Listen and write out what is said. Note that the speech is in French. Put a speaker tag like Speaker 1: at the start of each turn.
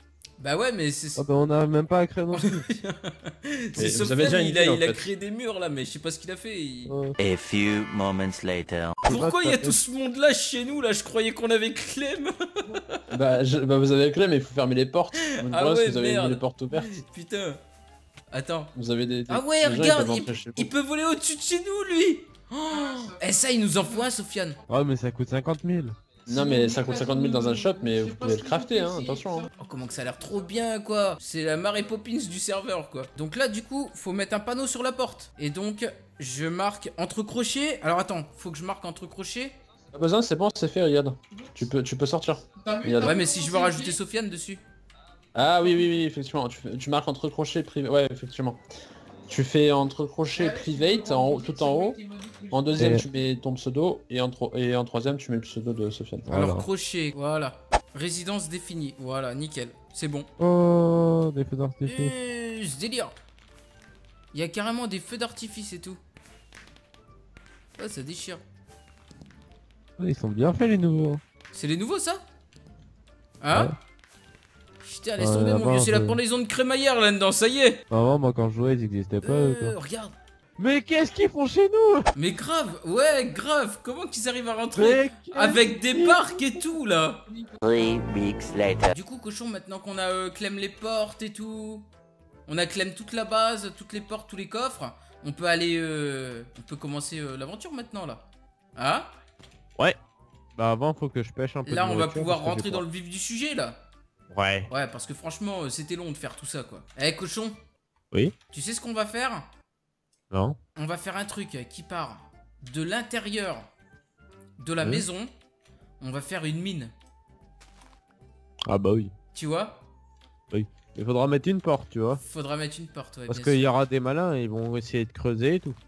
Speaker 1: Bah ouais, mais c'est.
Speaker 2: Ah, bah, on a même pas à créer non plus.
Speaker 1: c'est
Speaker 3: vous avez déjà une
Speaker 1: il a,
Speaker 3: en
Speaker 1: il a créé des murs là, mais je sais pas ce qu'il a fait. il-
Speaker 2: Ouais.
Speaker 4: A few moments later.
Speaker 1: Pourquoi il y a tout ce monde là chez nous là? Je croyais qu'on avait Clem.
Speaker 3: Bah, je- bah, vous avez clé, mais il faut fermer les portes. Vous
Speaker 1: Ah ouais,
Speaker 3: vous avez
Speaker 1: merde.
Speaker 3: mis les portes ouvertes.
Speaker 1: Putain. Attends.
Speaker 3: Vous avez des.
Speaker 1: Ah ouais, regarde, il, peut voler au-dessus de chez nous lui. Oh Et ça, il nous en faut un, Sofiane.
Speaker 2: Ouais, mais ça coûte 50 000.
Speaker 3: Non, mais ça coûte 50 000 dans un shop, mais vous pouvez le crafter, hein, attention. hein.
Speaker 1: Oh, comment que ça a l'air trop bien, quoi. C'est la Mary Poppins du serveur, quoi. Donc là, du coup, faut mettre un panneau sur la porte. Et donc, je marque entre crochets. Alors attends, faut que je marque entre crochets.
Speaker 3: Pas besoin, c'est bon, c'est fait, regarde. Tu peux, tu peux sortir. Regarde.
Speaker 1: Ouais, mais si je veux rajouter Sofiane dessus.
Speaker 3: Ah oui, oui, oui, effectivement. Tu, tu marques entre crochets privé. Ouais, effectivement. Tu fais entre crochets private en haut- tout en haut. En deuxième,
Speaker 2: Et-
Speaker 3: tu mets ton pseudo. Et en, tro- et en troisième, tu mets le pseudo de Sofiane.
Speaker 1: Alors,
Speaker 2: Voilà.
Speaker 1: crochet, voilà. Résidence définie, voilà, nickel. C'est bon.
Speaker 2: Oh, des feux d'artifice.
Speaker 1: Euh, ce délire. Il y a carrément des feux d'artifice et tout. Ah, ça déchire.
Speaker 2: Ils sont bien faits les nouveaux.
Speaker 1: C'est les nouveaux, ça? Hein?
Speaker 2: Ouais.
Speaker 1: Putain, laisse
Speaker 2: Ouais,
Speaker 1: tomber, mon vieux, c'est la pendaison de crémaillère là-dedans, ça y est
Speaker 2: Avant, moi quand je jouais, ils existaient pas. eux,
Speaker 1: Euh,
Speaker 2: quoi.
Speaker 1: regarde
Speaker 2: Mais qu'est-ce qu'ils font chez nous?
Speaker 1: Mais grave, ouais, grave Comment qu'ils arrivent à rentrer Avec des barques et tout, là?
Speaker 4: Three weeks later.
Speaker 1: Du coup, cochon, maintenant qu'on a euh, clem les portes et tout, on a clem toute la base, toutes les portes, tous les coffres, on peut aller... euh, on peut commencer euh, l'aventure maintenant, là. Hein?
Speaker 2: Bah avant, faut que je pêche un peu.
Speaker 1: Là,
Speaker 2: de
Speaker 1: on va pouvoir rentrer dans le vif du sujet, là.
Speaker 2: Ouais.
Speaker 1: Ouais, parce que franchement, euh, c'était long de faire tout ça, quoi. Eh, cochon
Speaker 2: Oui
Speaker 1: Tu sais ce qu'on va faire?
Speaker 2: Non
Speaker 1: On va faire un truc qui part de l'intérieur de la
Speaker 2: Oui.
Speaker 1: maison. On va faire une mine,
Speaker 2: Ah bah oui.
Speaker 1: tu vois?
Speaker 2: Il faudra mettre une porte, tu vois.
Speaker 1: Faudra mettre une porte, ouais.
Speaker 2: Parce qu'il y aura des malins, ils vont essayer de creuser et tout.